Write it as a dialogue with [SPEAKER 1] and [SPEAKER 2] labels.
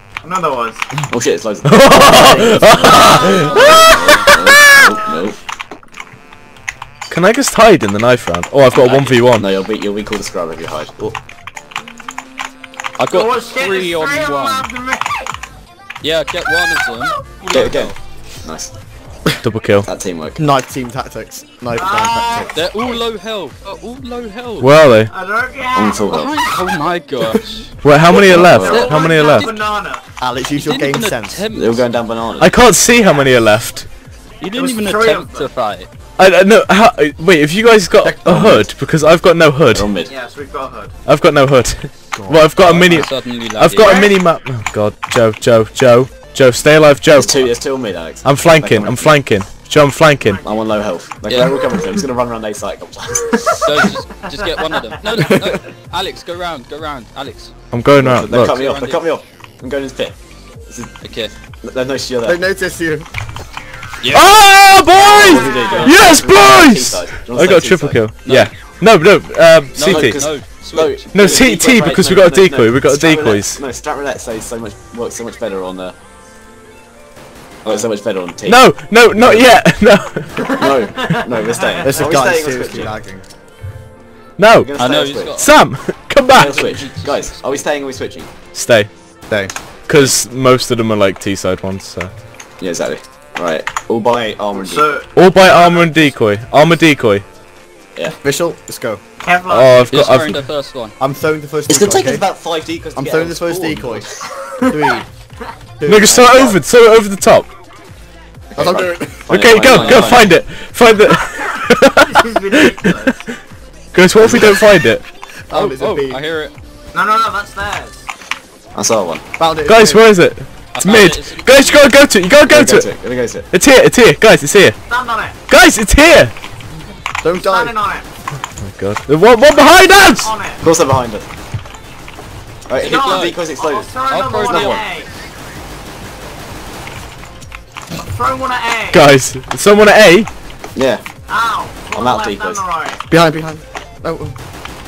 [SPEAKER 1] Another one.
[SPEAKER 2] Oh shit, it's loads of oh,
[SPEAKER 3] Can I just hide in the knife round? Oh, I've got a 1v1.
[SPEAKER 2] No, you'll be you'll be called a scrub if you hide. Oh,
[SPEAKER 4] I've got
[SPEAKER 1] oh shit,
[SPEAKER 4] three on
[SPEAKER 1] three
[SPEAKER 4] one. Yeah, get one of them.
[SPEAKER 2] get again. Nice.
[SPEAKER 3] Double kill.
[SPEAKER 2] That teamwork.
[SPEAKER 5] Knife team tactics. Knife down
[SPEAKER 1] Ah.
[SPEAKER 5] tactics.
[SPEAKER 4] They're all low health. They're all low health.
[SPEAKER 3] Where are they?
[SPEAKER 1] I don't
[SPEAKER 2] On
[SPEAKER 1] care.
[SPEAKER 4] Oh my gosh.
[SPEAKER 3] Wait, how many are left?
[SPEAKER 2] They're
[SPEAKER 3] How many are left?
[SPEAKER 1] Banana.
[SPEAKER 5] Alex, use your
[SPEAKER 4] You didn't
[SPEAKER 5] game sense.
[SPEAKER 4] attempt.
[SPEAKER 2] They were going down bananas.
[SPEAKER 3] I can't see how many are left.
[SPEAKER 4] You didn't even attempt to fight.
[SPEAKER 3] I, I no. How, wait, have you guys got a HUD? Because I've got no HUD.
[SPEAKER 2] They're on mid.
[SPEAKER 1] Yes, we've got a HUD.
[SPEAKER 3] I've got no HUD. well, I've got a mini. I've got a mini map. Oh God, Joe, Joe, Joe, Joe, stay alive, Joe.
[SPEAKER 2] There's two. There's two on mid, Alex.
[SPEAKER 3] I'm flanking. I'm flanking. Joe, I'm flanking.
[SPEAKER 2] I'm on low health. They're,
[SPEAKER 4] Yeah.
[SPEAKER 2] they're all coming through. I'm just gonna run around A site a couple times.
[SPEAKER 4] So just, just get one of them. No, no, no. Alex, go round, go round. Alex.
[SPEAKER 3] I'm going around.
[SPEAKER 2] they cut me off. They cut me off. I'm going into pit.
[SPEAKER 4] Okay.
[SPEAKER 2] They've noticed you're there.
[SPEAKER 5] Don't notice you.
[SPEAKER 3] Ah,
[SPEAKER 2] What do
[SPEAKER 3] boys!
[SPEAKER 2] you do? Do
[SPEAKER 3] Yes, boys!
[SPEAKER 2] T-side? Do you want
[SPEAKER 3] I got a triple
[SPEAKER 2] T-side?
[SPEAKER 3] kill. Yeah. No, no. Um,
[SPEAKER 4] No,
[SPEAKER 3] CT.
[SPEAKER 2] because-
[SPEAKER 4] no,
[SPEAKER 2] No.
[SPEAKER 3] No,
[SPEAKER 2] the
[SPEAKER 3] T- T, because
[SPEAKER 2] no,
[SPEAKER 3] we got a
[SPEAKER 2] no,
[SPEAKER 3] decoy, we got a
[SPEAKER 2] Strat roulette-
[SPEAKER 3] decoys.
[SPEAKER 2] No, strat roulette says so much works so much better on uh Oh, Works so much better on T.
[SPEAKER 3] No, no, not yet. No,
[SPEAKER 2] no, no, we're staying.
[SPEAKER 5] This
[SPEAKER 2] Are we
[SPEAKER 5] guy's
[SPEAKER 2] staying
[SPEAKER 5] seriously lagging.
[SPEAKER 3] no.
[SPEAKER 4] I know
[SPEAKER 2] or
[SPEAKER 4] he's
[SPEAKER 2] switch?
[SPEAKER 4] got.
[SPEAKER 3] Sam, come back.
[SPEAKER 2] switch. Guys, are we staying or are we switching?
[SPEAKER 3] Stay,
[SPEAKER 5] Stay.
[SPEAKER 3] because most of them are like T-side ones. So.
[SPEAKER 2] Yeah, exactly. Right, all by armor and
[SPEAKER 1] So,
[SPEAKER 3] All by armor and decoy. Armor decoy.
[SPEAKER 5] Official, let's go.
[SPEAKER 1] Kevlar.
[SPEAKER 3] Oh, I've
[SPEAKER 4] Just
[SPEAKER 3] got.
[SPEAKER 4] throwing the
[SPEAKER 3] I've,
[SPEAKER 4] first one.
[SPEAKER 5] I'm throwing the first
[SPEAKER 2] It's
[SPEAKER 5] decoy,
[SPEAKER 2] gonna take us about five decoys to
[SPEAKER 5] I'm
[SPEAKER 2] get
[SPEAKER 5] throwing the first decoy. Three. Two,
[SPEAKER 3] no, throw it over. Throw it over the top.
[SPEAKER 5] That's I'm
[SPEAKER 2] right.
[SPEAKER 5] doing.
[SPEAKER 2] Find
[SPEAKER 3] Okay, go,
[SPEAKER 2] find it,
[SPEAKER 3] go,
[SPEAKER 2] find
[SPEAKER 3] find it. Find it.
[SPEAKER 1] This is ridiculous.
[SPEAKER 3] Guys, what if we don't find it?
[SPEAKER 5] Found
[SPEAKER 4] Oh,
[SPEAKER 5] it's
[SPEAKER 4] oh,
[SPEAKER 5] B.
[SPEAKER 4] I hear it.
[SPEAKER 1] No, no, no, that's theirs.
[SPEAKER 2] it. I saw one.
[SPEAKER 5] Found it.
[SPEAKER 3] Guys, where is it? It's mid.
[SPEAKER 4] it, it's-
[SPEAKER 3] Guys, you gotta go to it. You gotta go
[SPEAKER 2] Gonna
[SPEAKER 3] to it.
[SPEAKER 2] Go to it.
[SPEAKER 3] It's here. It's here. Guys, it's here.
[SPEAKER 1] Stand on it.
[SPEAKER 3] Guys, it's here.
[SPEAKER 5] Don't
[SPEAKER 1] Standing
[SPEAKER 5] die.
[SPEAKER 1] on it.
[SPEAKER 3] Oh my God. The one, one behind us.
[SPEAKER 1] On it.
[SPEAKER 2] Of course they're behind us. Alright, hit
[SPEAKER 1] No.
[SPEAKER 2] the decoys oh,
[SPEAKER 1] I'll
[SPEAKER 2] exploded.
[SPEAKER 1] throw
[SPEAKER 4] I'll
[SPEAKER 1] another
[SPEAKER 4] throw
[SPEAKER 1] one Throw one at A.
[SPEAKER 3] Guys, someone at A.
[SPEAKER 2] Yeah.
[SPEAKER 1] Ow.
[SPEAKER 2] I'm out
[SPEAKER 1] left
[SPEAKER 2] decoys.
[SPEAKER 1] right.
[SPEAKER 5] Behind, behind. No. oh.